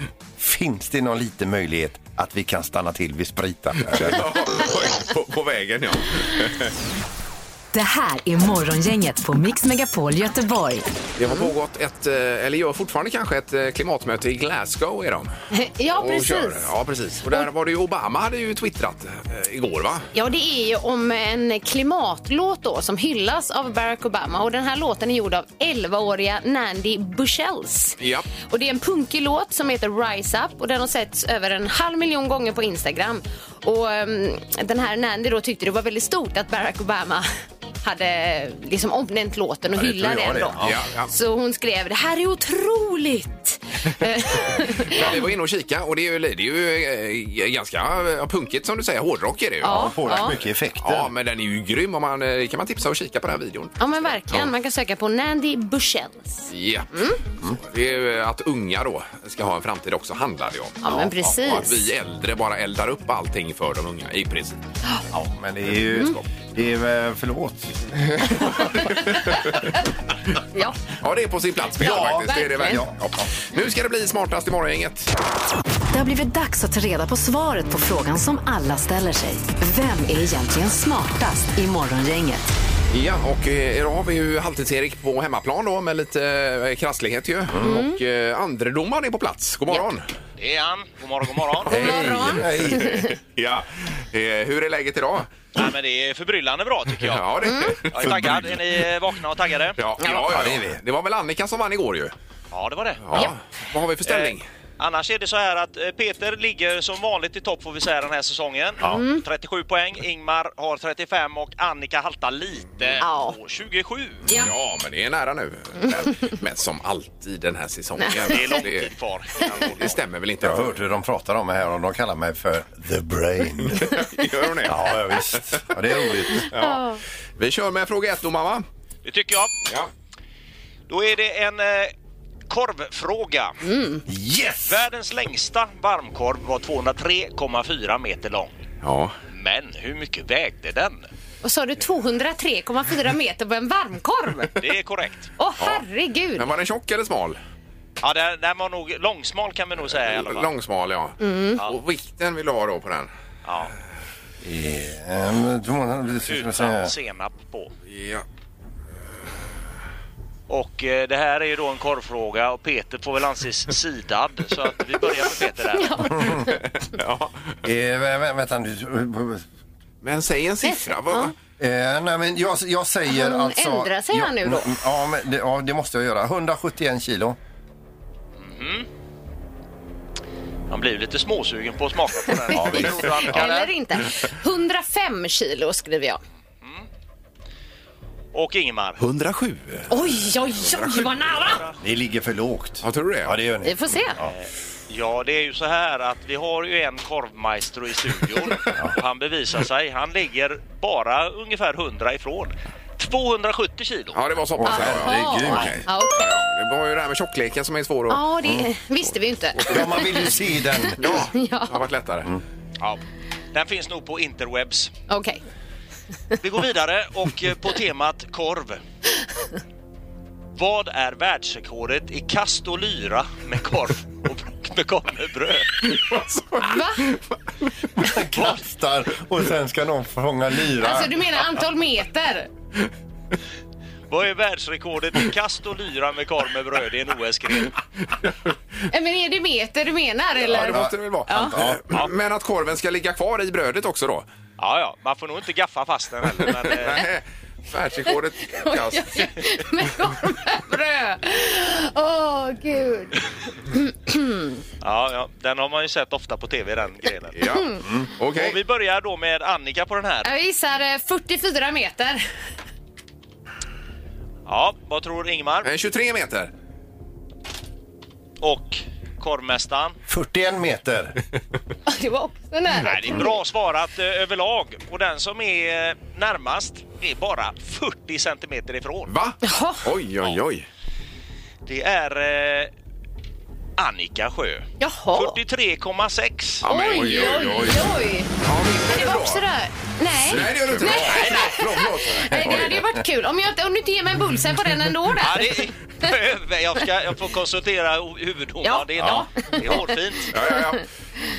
Finns det någon liten möjlighet att vi kan stanna till vid spritaffären? på, på vägen, ja. Det här är Morgongänget på Mix Megapol Göteborg. Det Mm. har pågått ett, eh, eller gör fortfarande kanske, ett eh, klimatmöte i Glasgow. Är de. Ja, Och kör. precis. Ja, precis. Och där var det ju Obama hade ju twittrat eh, igår, va? Ja, det är ju om en klimatlåt då som hyllas av Barack Obama och den här låten är gjord av 11-åriga Nandy Bushells. Ja. Och det är en punkig låt som heter Rise Up och den har setts över en halv miljon gånger på Instagram. Och ehm, den här Nandy då tyckte det var väldigt stort att Barack Obama hade liksom omnämnt låten och Ja, det hyllade tror jag den då. det, ja. Ja, ja. Så hon skrev det här är otroligt. Eh, Ja, vi var inne och kika och det är ju, det är ju eh, ganska eh, punkigt som du säger. Hårdrock är det ju. Ja. Får rätt mycket effekter. Ja, men den är ju grym. Om man, eh, kan man tipsa och kika på den här videon. Ja men verkligen, Mm. man kan söka på Nandy Bushells. Ja. Så Det är ju att unga då ska ha en framtid också, handlar det om. Ja, men precis. och att vi äldre bara eldar upp allting för de unga, i princip. Ja, men det är ju... Det är, eh, förlåt. Ja. Ja, det är på sin plats. Peter, Ja, faktiskt. Det är det väl. verkligen. Ja, ja. Nu ska det bli smartast i morgongänget. Det har blivit dags att ta reda på svaret på frågan som alla ställer sig. Vem är egentligen smartast i Morgongänget? Ja, och eh, idag har vi ju Halvtids-Erik på hemmaplan då med lite eh, krasslighet ju. Och eh, andredomaren är på plats. God morgon! Det är han. God morgon, god morgon. God morgon. Ja. Eh, hur är läget idag? Nej, men det är förbryllande bra tycker jag. Ja, det Jag är taggad. Är ni eh, vakna och taggade? Ja, ja, ja, det är vi. Det var väl Annika som vann igår ju? Ja, det var det. Ja. Eh, Vad har vi för ställning? Annars är det så här att eh, Peter ligger som vanligt i topp får vi säga den här säsongen. 37 poäng, Ingmar har 35 och Annika haltar lite Ja. på 27. Ja. men det är nära nu. Men, men som alltid den här säsongen. Det är lång tid kvar. Det, det stämmer väl inte? Jag hörde hur de pratade om mig här och de kallar mig för the brain. Gör hon det? ja, ja, visst. Ja, det är roligt. Ja. Vi kör med fråga ett då, mamma. Det tycker jag. Ja. Då är det en eh, korvfråga. Yes! Världens längsta varmkorv var 203,4 meter lång. ja. Men hur mycket vägde den? Och sa du 203,4 meter på en varmkorv? Det är korrekt. Åh herregud! Men var den tjock eller smal? Ja, den, den var nog långsmal kan vi nog säga i alla fall. Långsmal, ja. Och vikten vill du ha då på den? Ja, Ehm, då måste man- ska jag säga. Eh, utan senap på. Ja. Och eh, det här är ju då en korvfråga och Peter får väl anses sidad så att vi börjar med Peter där. ja. Eh, vä- vä- Vänta nu. Men säg en siffra. Vad- Eh, nej, men jag, jag säger Han alltså... ändrar sig Ja, här nu då. mm, Ja, men det, ja, det måste jag göra. 171 kilo. Han blir ju lite småsugen på att smaka på den. Ja, visst. Eller inte. 105 kilo skriver jag. Och Ingemar. 107. Oj, oj, oj vad nära! Ni ligger för lågt. Ja, tror du det? Ja, det gör ni. Vi får se. Ja, det är ju så här att vi har ju en korvmaestro i studion. Och Han bevisar sig. Han ligger bara ungefär 100 ifrån. 270 kilo. Ja, det var så pass. Ja, ja. är grymt. Jaha. Ja, okej. Det var ju det här med tjockleken som är svår att... Ja, Mm. det visste vi ju inte. Ja, man vill ju se den. Ja, det har varit lättare. Ja. Den finns nog på interwebs. Okej. Vi går vidare och eh, på temat korv. Vad är världsrekordet i kast och lyra med korv och br- med korv med bröd? Va? Kastar och sen ska någon fånga lyra. Alltså du menar antal meter? Vad är världsrekordet i kast och lyra med korv med bröd? Det är en OS-gren. Äh, Men är det meter du menar Ja, det eller? måste det väl vara. Eh, Men att korven ska ligga kvar i brödet också då? Ja, ja, man får nog inte gaffa fast den heller. Men, eh, Nej, Världsrekordet kast. Med korv med bröd. Åh gud. ja, ja, den har man ju sett ofta på tv, den grenen. Ja. Mm. Okej. Och vi börjar då med Annika på den här. Jag gissar eh, 44 meter. Ja, vad tror Ingmar? Eh, 23 meter. Och korvmästaren? 41 meter. Det var också nära. Nej, det är bra svarat eh, överlag. Och den som är eh, närmast är bara 40 centimeter ifrån. Va? Jaha. Oj, oj, oj. Det är eh, Annika Sjö. Jaha. 43,6. Ja, men Oj, oj, oj. Ja, men Det var också rör. Nej. Nej, det gör du inte. Nej, nej, förlåt, förlåt. Nej, det hade ju varit kul. Om, jag, inte- om du inte ger mig en bullseye på den ändå Ja, där. det, jag, ska, jag får konsultera o- huvuddomaren. Ja. Det, är, Ja. det är hårfint. Ja, ja, ja.